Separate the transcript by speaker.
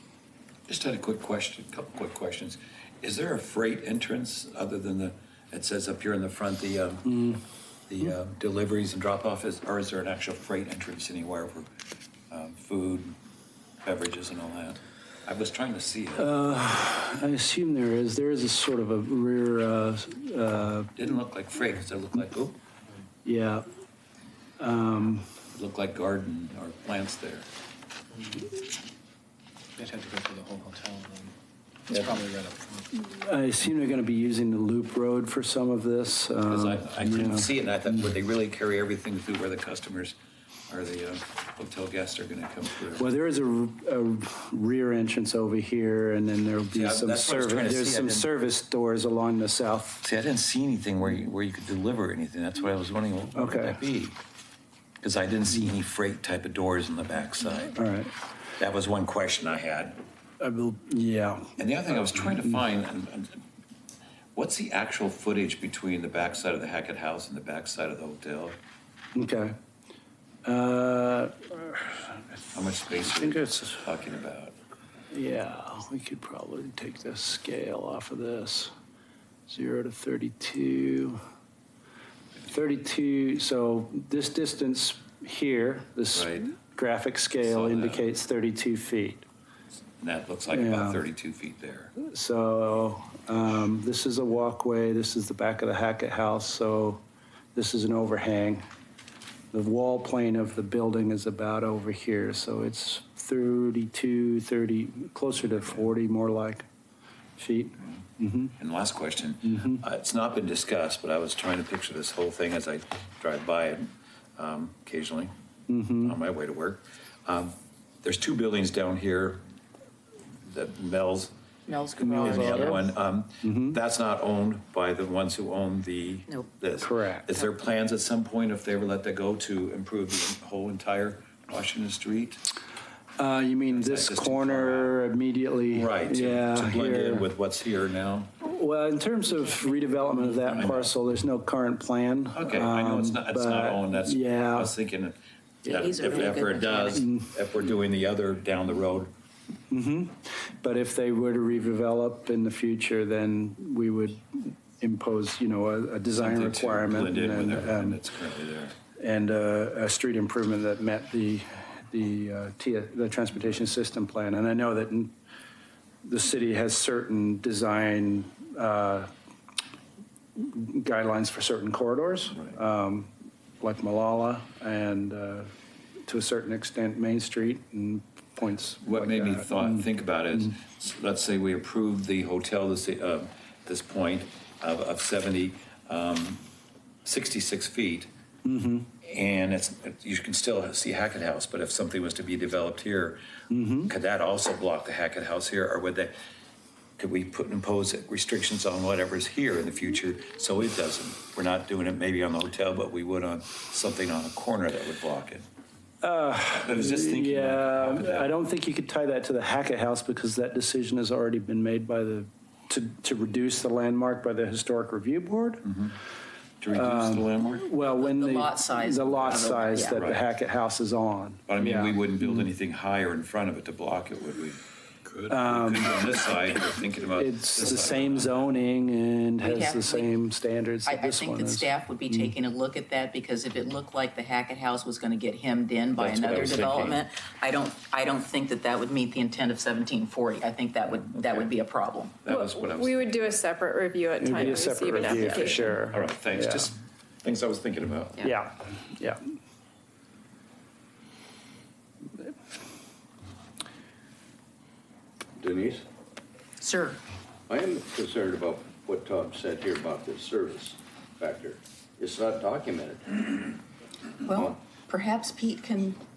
Speaker 1: Just had a quick question, couple quick questions. Is there a freight entrance other than the, it says up here in the front, the, um, the uh, deliveries and drop off is, or is there an actual freight entrance anywhere for um, food, beverages and all that? I was trying to see it.
Speaker 2: I assume there is. There is a sort of a rear, uh, uh,
Speaker 1: Didn't look like freight, it looked like, oh,
Speaker 2: yeah,
Speaker 1: it looked like garden or plants there.
Speaker 3: They'd have to go through the whole hotel then.
Speaker 1: Yeah.
Speaker 3: It's probably right up front.
Speaker 2: I assume they're going to be using the loop road for some of this. um,
Speaker 1: Because I, I couldn't
Speaker 2: Uh, yeah.
Speaker 1: see it, and I thought, would they really carry everything through where the customers or the uh, hotel guests are gonna come
Speaker 2: Well,
Speaker 1: through?
Speaker 2: there is a, a rear entrance over here, and then there'll be
Speaker 1: Yeah,
Speaker 2: some
Speaker 1: that's what I was
Speaker 2: service.
Speaker 1: trying to
Speaker 2: There's
Speaker 1: see. I
Speaker 2: some
Speaker 1: didn't-
Speaker 2: service doors along the south.
Speaker 1: See, I didn't see anything where you, where you could deliver anything, that's what I was wondering, what would
Speaker 2: Okay.
Speaker 1: that be? Because I didn't see any freight type of doors on the backside.
Speaker 2: All right.
Speaker 1: That was one question I had.
Speaker 2: I will. Yeah.
Speaker 1: And the other thing I was trying to find, and, and what's the actual footage between the backside of the Hackett House and the backside of the hotel?
Speaker 2: Okay. Uh,
Speaker 1: How much space
Speaker 2: I
Speaker 1: are
Speaker 2: think
Speaker 1: we
Speaker 2: it's
Speaker 1: talking about?
Speaker 2: Yeah, we could probably take the scale off of this. Zero to 32. 32, so this distance here, this
Speaker 1: Right.
Speaker 2: graphic scale
Speaker 1: Saw that.
Speaker 2: indicates 32 feet.
Speaker 1: And that looks like
Speaker 2: Yeah.
Speaker 1: about thirty-two feet there.
Speaker 2: So um, this is a walkway, this is the back of the Hackett House, so this is an overhang. The wall plane of the building is about over here, so it's 32, 30, closer to 40 more like feet.
Speaker 1: And last
Speaker 2: Mm-hmm.
Speaker 1: question, Uh, it's not been discussed, but I was trying to picture this whole thing as I drive by it um, occasionally
Speaker 2: Mm-hmm.
Speaker 1: on my way to work. Um, There's two buildings down here, that Mel's
Speaker 4: Mel's Garage.
Speaker 1: and the other
Speaker 4: yeah.
Speaker 1: one.
Speaker 2: Mm-hmm.
Speaker 1: um, That's not owned by the ones who own the,
Speaker 4: Nope.
Speaker 1: this.
Speaker 2: Correct.
Speaker 1: Is there plans at some point, if they ever let that go, to improve the whole entire Washington Street?
Speaker 2: Uh, You mean
Speaker 1: Is that
Speaker 2: this
Speaker 1: just too far
Speaker 2: corner immediately?
Speaker 1: Right, to-
Speaker 2: Yeah.
Speaker 1: to blend
Speaker 2: here.
Speaker 1: in with what's here now?
Speaker 2: Well, in terms of redevelopment of
Speaker 1: I
Speaker 2: that
Speaker 1: know.
Speaker 2: parcel, there's no current plan.
Speaker 1: Okay, I know it's
Speaker 2: um,
Speaker 1: not, it's not
Speaker 2: but
Speaker 1: owned, that's, I
Speaker 2: Yeah,
Speaker 1: was thinking,
Speaker 4: Yeah,
Speaker 1: that
Speaker 4: he's
Speaker 1: if
Speaker 4: a really good
Speaker 1: ever it does, if we're doing the other down the road,
Speaker 2: but if they were to redevelop in the future, then we would impose, you know, a, a design
Speaker 1: something to
Speaker 2: requirement
Speaker 1: blend in with
Speaker 2: and,
Speaker 1: everything
Speaker 2: um,
Speaker 1: that's currently there.
Speaker 2: and uh, a, a street improvement that met the, the, uh, T- the transportation system plan. And I know that n- the city has certain design uh, guidelines for certain corridors.
Speaker 1: Right.
Speaker 2: um, like Malala and uh, to a certain extent Main Street and points.
Speaker 1: What
Speaker 2: like
Speaker 1: made me
Speaker 2: that. Mm.
Speaker 1: thought, think about it, is, let's say we approve the hotel this, uh, this point of, of seventy, um, sixty-six feet.
Speaker 2: Mm-hmm.
Speaker 1: And it's, you can still see Hackett House, but if something was to be developed here,
Speaker 2: Mm-hmm.
Speaker 1: could that also block the Hackett House here, or would that, could we put, impose restrictions on whatever's here in the future, so it doesn't? We're not doing it maybe on the hotel, but we would on something on a corner that would block it. I was just thinking. like, how could
Speaker 2: Uh, Yeah,
Speaker 1: that-
Speaker 2: I don't think you could tie that to the Hackett House because that decision has already been made by the, to, to reduce the landmark by the Historic Review Board.
Speaker 1: Mm-hmm. To reduce
Speaker 2: Um,
Speaker 1: the landmark?
Speaker 2: Well, when the.
Speaker 4: The lot size.
Speaker 2: The lot size
Speaker 4: Yeah.
Speaker 2: that the
Speaker 1: Right.
Speaker 2: Hackett House is on.
Speaker 1: But I mean, we
Speaker 2: Yeah. Mm.
Speaker 1: wouldn't build anything higher in front of it to block it, would we? Could. We could on this side, we're thinking about.
Speaker 2: Um, It's
Speaker 1: this
Speaker 2: the
Speaker 1: side.
Speaker 2: same zoning and
Speaker 4: We'd
Speaker 2: has
Speaker 4: have-
Speaker 2: the
Speaker 4: we-
Speaker 2: same standards
Speaker 4: I,
Speaker 2: that
Speaker 4: I
Speaker 2: this
Speaker 4: think
Speaker 2: one
Speaker 4: that
Speaker 2: is.
Speaker 4: staff would be taking a look at that because if it looked like the Hackett House was going to get hemmed in by
Speaker 1: That's what I
Speaker 4: another
Speaker 1: was thinking.
Speaker 4: development, I don't, I don't think that that would meet the intent of 1740. I think that would, that would be a problem.
Speaker 1: That was what I was,
Speaker 5: We would do a separate review at
Speaker 2: It would
Speaker 5: time
Speaker 2: be a
Speaker 5: of
Speaker 2: separate
Speaker 5: receive an
Speaker 2: review for
Speaker 5: application.
Speaker 2: sure.
Speaker 1: all right, thanks,
Speaker 2: Yeah.
Speaker 1: just things I was thinking about.
Speaker 4: Yeah.
Speaker 2: Yeah, yeah.
Speaker 6: Denise,
Speaker 4: Sir,
Speaker 6: I am concerned about what Tom said here about the service factor. It's not documented.
Speaker 4: well, perhaps Pete can